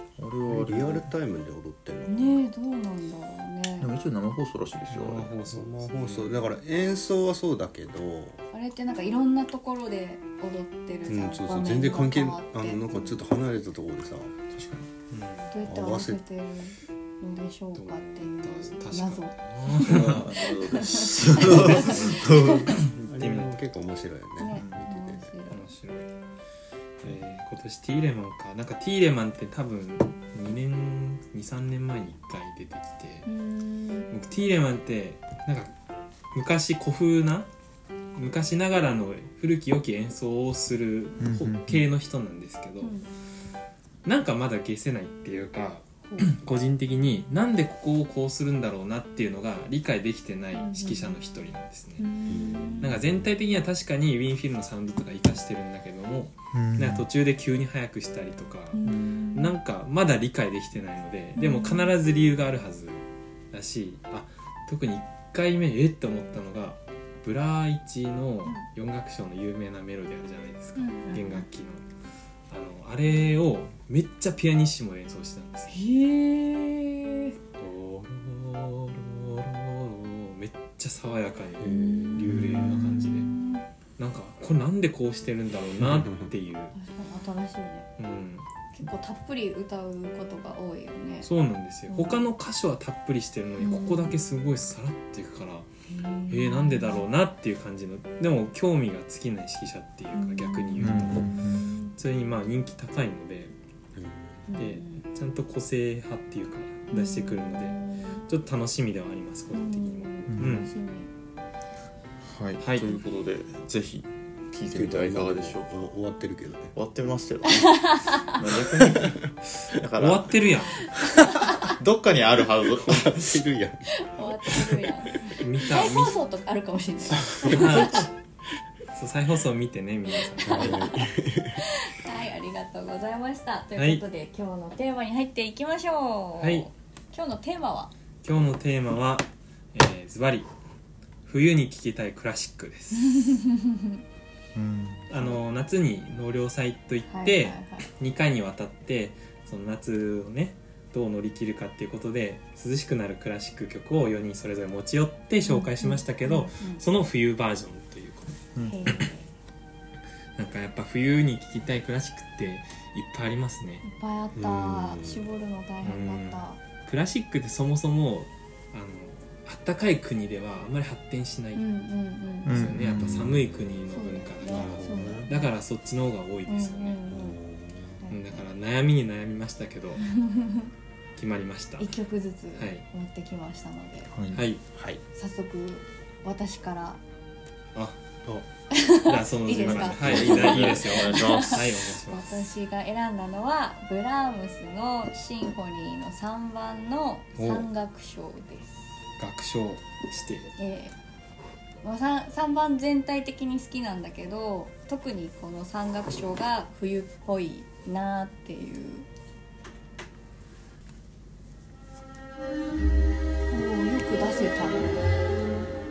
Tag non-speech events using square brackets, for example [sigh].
あれは。リアルタイムで踊ってるのねえどうなんだろうね。でも一応生放送らしいですよ。あれ放送。生放送だから演奏はそうだけど、あれってなんかいろんなところで踊ってるうん、そうそう。全然関係あのなんかちょっと離れたところでさ。確かにどうやって合わせてるのでしょうかっていう謎にあれも結構面白いよねね見てて。面面白い、えー今年ティーレマンか。なんかティーレマンって多分2年23年前に1回出てきて僕ティーレマンってなんか昔古風な昔ながらの古き良き演奏をする系の人なんですけど、うん。なんかまだ消せないっていうか個人的になんでここをこうするんだろうなっていうのが理解できてない指揮者の一人なんですね、うーん。なんか全体的には確かにウィンフィルのサウンドとか活かしてるんだけども、なんか途中で急に速くしたりとか、うーんなんかまだ理解できてないのででも必ず理由があるはずだしあ特に1回目えって思ったのがブラー1の4楽章の有名なメロディあるじゃないですか、うん弦楽器の。あのあれをめっちゃピアニッシモで演奏してたんですよ。へえめっちゃ爽やかにー流麗な感じでなんかこれなんでこうしてるんだろうなっていう、確かに新しいねうん、結構たっぷり歌うことが多いよね。そうなんですよ。うん。他の箇所はたっぷりしてるのにうん。ここだけすごいさらっていくからええー、なんでだろうなっていう感じのでも興味が尽きない指揮者っていうか逆に言うと。うんそれにまあ人気高いのでへでちゃんと個性派っていうか出してくるのでちょっと楽しみではあります個人的にも。うん。はい、はい。ということでぜひ聞いてみてはいかがでしょうか終わってるけどね。終わってましたよまあ逆にだか終わらってるや [laughs] どっかにあるはず。終わってるやん。終わってるやん。ん見た再見放送とかあるかもしれない。はい。そう再放送見てね皆さん。はい、ありがとうございました。ということで、今日のテーマに入っていきましょう。はい。今日のテーマは、今日のテーマは、えーズバリ冬に聴きたいクラシックです。うんあの夏に納涼祭といって、はいはいはい。2回にわたってその夏をねどう乗り切るかっていうことで涼しくなるクラシック曲を4人それぞれ持ち寄って紹介しましたけど、その冬バージョンということうんへー。いっなんかやっぱ冬に聴きたいクラシックっていっぱいありますね。ぱいあっうた。ん。絞るの大変だった。クラシックってそもそもあのあったかい国ではあんまり発展しないうん。ですよね、うんやっぱ寒い国の文化だよねそうだよね。だからそっちの方が多いうんですよね、うんうんだから悩みに悩みましたけど [laughs] 決まりました。うん。一曲ずつはい。持ってきましたので、はい。はい。はい。早速私から。あお [laughs] じゃあそのいいですか？はいいいだいいですよ。お願いします。はいお願いします。私が選んだのはブラームスのシンフォニーの3番の山岳賞です。学唱して。えーまあ、3, 3番全体的に好きなんだけど特にこの山岳賞が冬っぽいなっていう。よく出せた